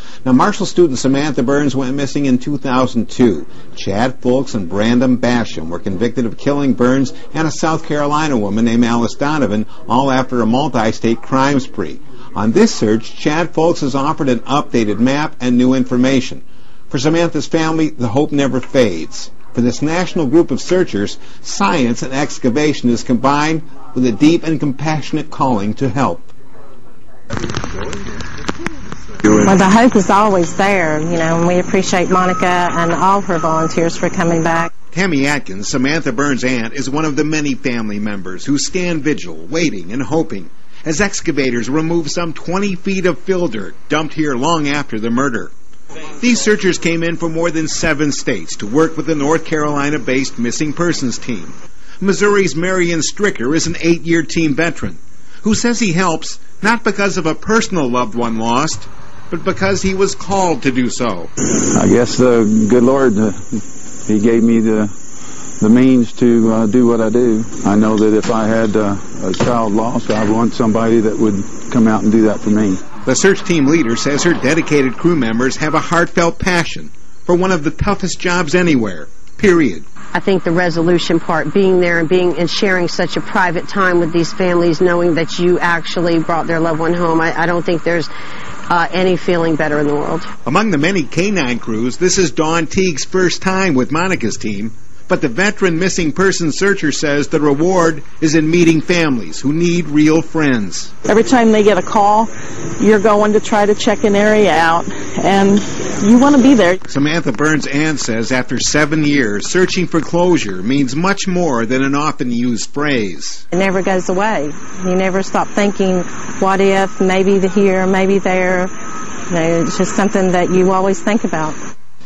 Now, Marshall student Samantha Burns went missing in 2002. Chad Fulks and Brandon Basham were convicted of killing Burns and a South Carolina woman named Alice Donovan, all after a multi-state crime spree. On this search, Chad Fulks has offered an updated map and new information. For Samantha's family, the hope never fades. For this national group of searchers, science and excavation is combined with a deep and compassionate calling to help. Well, the hope is always there, you know, and we appreciate Monica and all her volunteers for coming back. Tammy Atkins, Samantha Burns' aunt, is one of the many family members who stand vigil, waiting and hoping, as excavators remove some 20 feet of fill dirt dumped here long after the murder. These searchers came in from more than seven states to work with the North Carolina-based missing persons team. Missouri's Marion Stricker is an eight-year team veteran who says he helps not because of a personal loved one lost, but because he was called to do so. I guess the good Lord, uh, he gave me the the means to uh, do what I do. I know that if I had uh, a child lost, I want somebody that would come out and do that for me. The search team leader says her dedicated crew members have a heartfelt passion for one of the toughest jobs anywhere, period. I think the resolution part, being there and being and sharing such a private time with these families, knowing that you actually brought their loved one home, I, I don't think there's uh, any feeling better in the world. Among the many canine crews, this is Dawn Teague's first time with Monica's team. But the veteran missing person searcher says the reward is in meeting families who need real friends. Every time they get a call, you're going to try to check an area out, and you want to be there. Samantha Burns aunt says after seven years, searching for closure means much more than an often used phrase. It never goes away. You never stop thinking, what if, maybe here, maybe there. You know, it's just something that you always think about.